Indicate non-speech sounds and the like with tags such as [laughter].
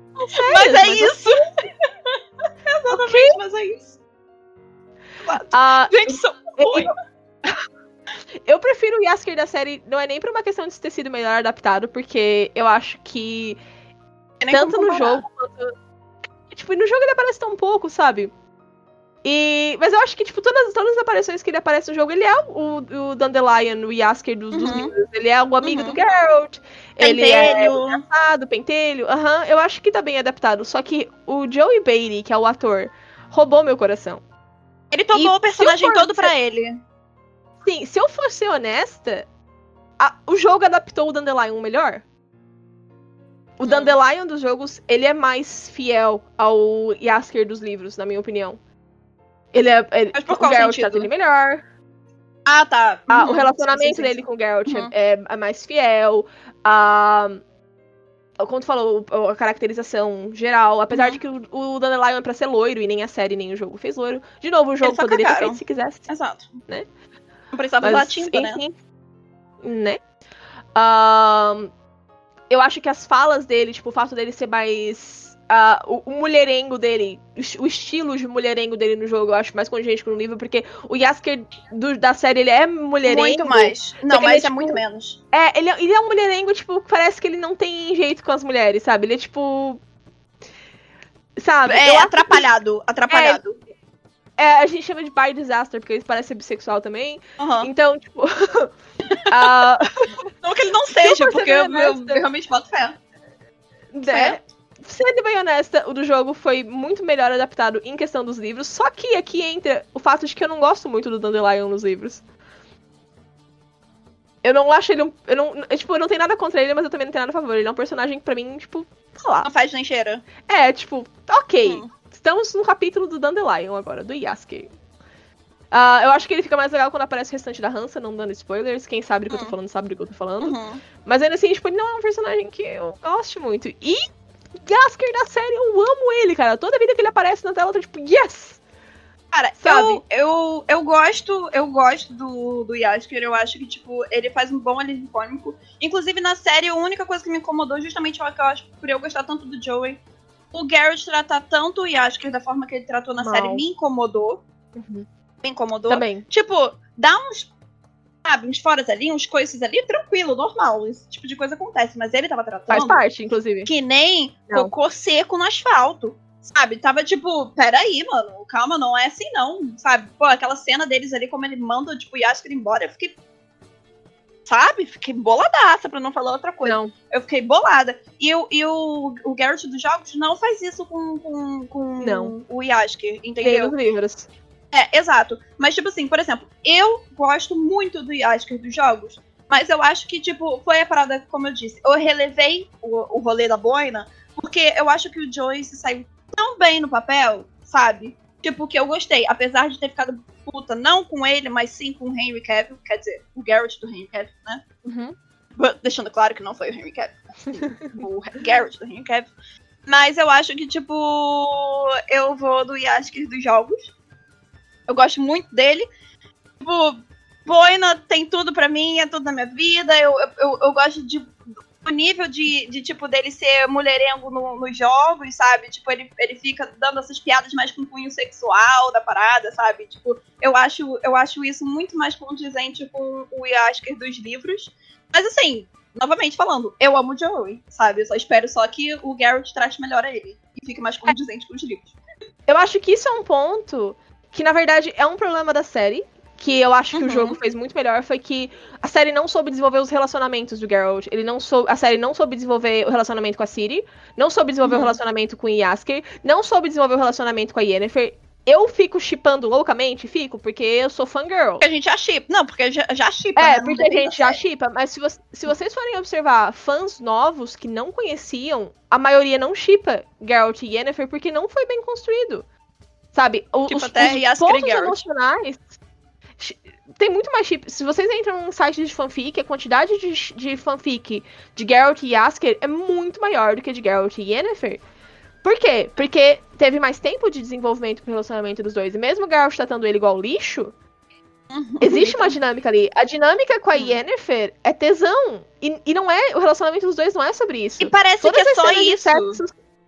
Sério, Mas é mas isso. [laughs] Exatamente, mas é isso. Ah, Gente, são ruim. [laughs] eu prefiro o Yasker da série, não é nem por uma questão de ter sido melhor adaptado, porque eu acho que Nem tanto no jogo quanto. Tipo, no jogo ele aparece tão pouco, sabe? E, mas eu acho que, tipo, todas, todas as aparições que ele aparece no jogo, ele é o, o Dandelion, o Yasker dos, dos Uhum. livros. Ele é o amigo Uhum. do Geralt. Ele é Pentelho. engraçado, pentelho. Aham, eu acho que tá bem adaptado. Só que o Joey Beatty, que é o ator, roubou meu coração. Ele tomou E o personagem todo pra ele. Sim, se eu for ser honesta, a- o jogo adaptou o Dandelion melhor. O Hum. Dandelion dos jogos, ele é mais fiel ao Yasker dos livros, na minha opinião. Ele é. Ele, Mas por o qual Geralt sentido? trata ele melhor. Ah, tá. Ah, Uhum, o relacionamento dele com o Geralt é- Uhum. é, é mais fiel. A. Como tu falou, a caracterização geral. Apesar Uhum. de que o, o Dandelion é pra ser loiro e nem a série nem o jogo fez loiro. De novo, o jogo poderia ter cagaram. feito se quisesse. Exato. Né? Não precisava usar tinta, né? enfim, né? Ahn, eu acho que as falas dele, tipo, o fato dele ser mais. Ah, o, o mulherengo dele, o es- o estilo de mulherengo dele no jogo, eu acho mais condizente com o livro, porque o Yasker do- da série, ele é mulherengo. Muito mais. Não, que ele mas é, é tipo, muito menos. É, ele, é- ele é um mulherengo, tipo, que parece que ele não tem jeito com as mulheres, sabe? Ele é tipo. Sabe? É, Eu atrapalhado. Atrapalhado. que- é, a gente chama de bi disaster, porque ele parece ser bissexual também. Aham. Então, tipo. [laughs] ah, Não que ele não seja, porque ser eu, eu, eu realmente boto fé. né? Sendo bem honesta, o do jogo foi muito melhor adaptado em questão dos livros. Só que aqui entra o fato de que eu não gosto muito do Dandelion nos livros. Eu não acho ele um. Eu não, eu, tipo, eu não tenho nada contra ele, mas eu também não tenho nada a favor. Ele é um personagem que pra mim, tipo, tá lá. Não faz nem cheira. É, tipo, ok. Hum. Estamos no capítulo do Dandelion agora, do Yasuke. Ah, eu acho que ele fica mais legal quando aparece o restante da Hansa, não dando spoilers. Quem sabe do que eu tô Hum. falando sabe do que eu tô falando. Uhum. Mas ainda assim, tipo, ele não é um personagem que eu gosto muito. E Yasker da série, eu amo ele, cara. Toda vida que ele aparece na tela, eu tô tipo, yes! Cara, Sabe? eu, eu, eu gosto, eu gosto do, do Yasker, eu acho que, tipo, ele faz um bom alívio cômico. Inclusive, na série, a única coisa que me incomodou, justamente é o que eu acho, por eu gostar tanto do Joey, o Garrett tratar tanto o Yasker da forma que ele tratou na Mal. série me incomodou. Uhum. Me incomodou. Também. Tipo, dá uns, sabe, uns foras ali, uns coices ali, tranquilo, normal. Esse tipo de coisa acontece. Mas ele tava tratando Faz parte, inclusive. que nem Não. cocô seco no asfalto. Sabe? Tava tipo, peraí, mano, calma, não é assim não. Sabe? Pô, aquela cena deles ali, como ele manda, tipo, o Yasker embora, eu fiquei. Sabe? Fiquei boladaça, pra não falar outra coisa. Não. Eu fiquei bolada. E, o- e o, o Garrett dos jogos não faz isso com, com, com Não. o Yasker, Tem entendeu? nos livros. É, exato. Mas, tipo assim, por exemplo, eu gosto muito do Yasker dos jogos, mas eu acho que, tipo, foi a parada, como eu disse, eu relevei o, o rolê da boina, porque eu acho que o Joey se saiu tão bem no papel, sabe? Tipo, que eu gostei, apesar de ter ficado puta, não com ele, mas sim com o Henry Cavill, quer dizer, o Garrett do Henry Cavill, né? Uhum. Deixando claro que não foi o Henry Cavill. o Garrett do Henry Cavill. Mas eu acho que, tipo, eu vou do Yasker dos jogos. Eu gosto muito dele. Tipo, Boina tem tudo pra mim, é tudo na minha vida. Eu, eu, eu gosto de o nível de, de, tipo, dele ser mulherengo no- nos jogos, sabe? Tipo, ele, ele fica dando essas piadas mais com cunho sexual da parada, sabe? Tipo, eu acho, eu acho isso muito mais condizente com o Yasker dos livros. Mas assim, novamente falando, eu amo o Joey, sabe? Eu só espero só que o Garrett trate melhor a ele. E fique mais condizente com os livros. Eu acho que isso é um ponto que, na verdade, é um problema da série. Que eu acho que Uhum. o jogo fez muito melhor. Foi que a série não soube desenvolver os relacionamentos do Geralt. Ele não sou, a série não soube desenvolver o relacionamento com a Ciri. Não soube desenvolver Uhum. o relacionamento com o Yasker. Não soube desenvolver o relacionamento com a Yennefer. Eu fico chipando loucamente, fico, porque eu sou fangirl. Porque a gente já chipa. Não, porque já, já chipa. É, né? Porque a gente já chipa, mas se, se vocês forem observar fãs novos que não conheciam, a maioria não chipa Geralt e Yennefer porque não foi bem construído. Sabe? O- Tipo, os, até os pontos emocionais. Tem muito mais chip. Se vocês entram em sites de fanfic, a quantidade de, de fanfic de Geralt e Yasker é muito maior do que de Geralt e Yennefer. Por quê? Porque teve mais tempo de desenvolvimento pro relacionamento dos dois. E mesmo o Geralt tratando ele igual lixo, Uhum. Existe uma dinâmica ali. A dinâmica com a Hum. Yennefer é tesão. E, e não é. O relacionamento dos dois não é sobre isso. E parece Todas que é só isso.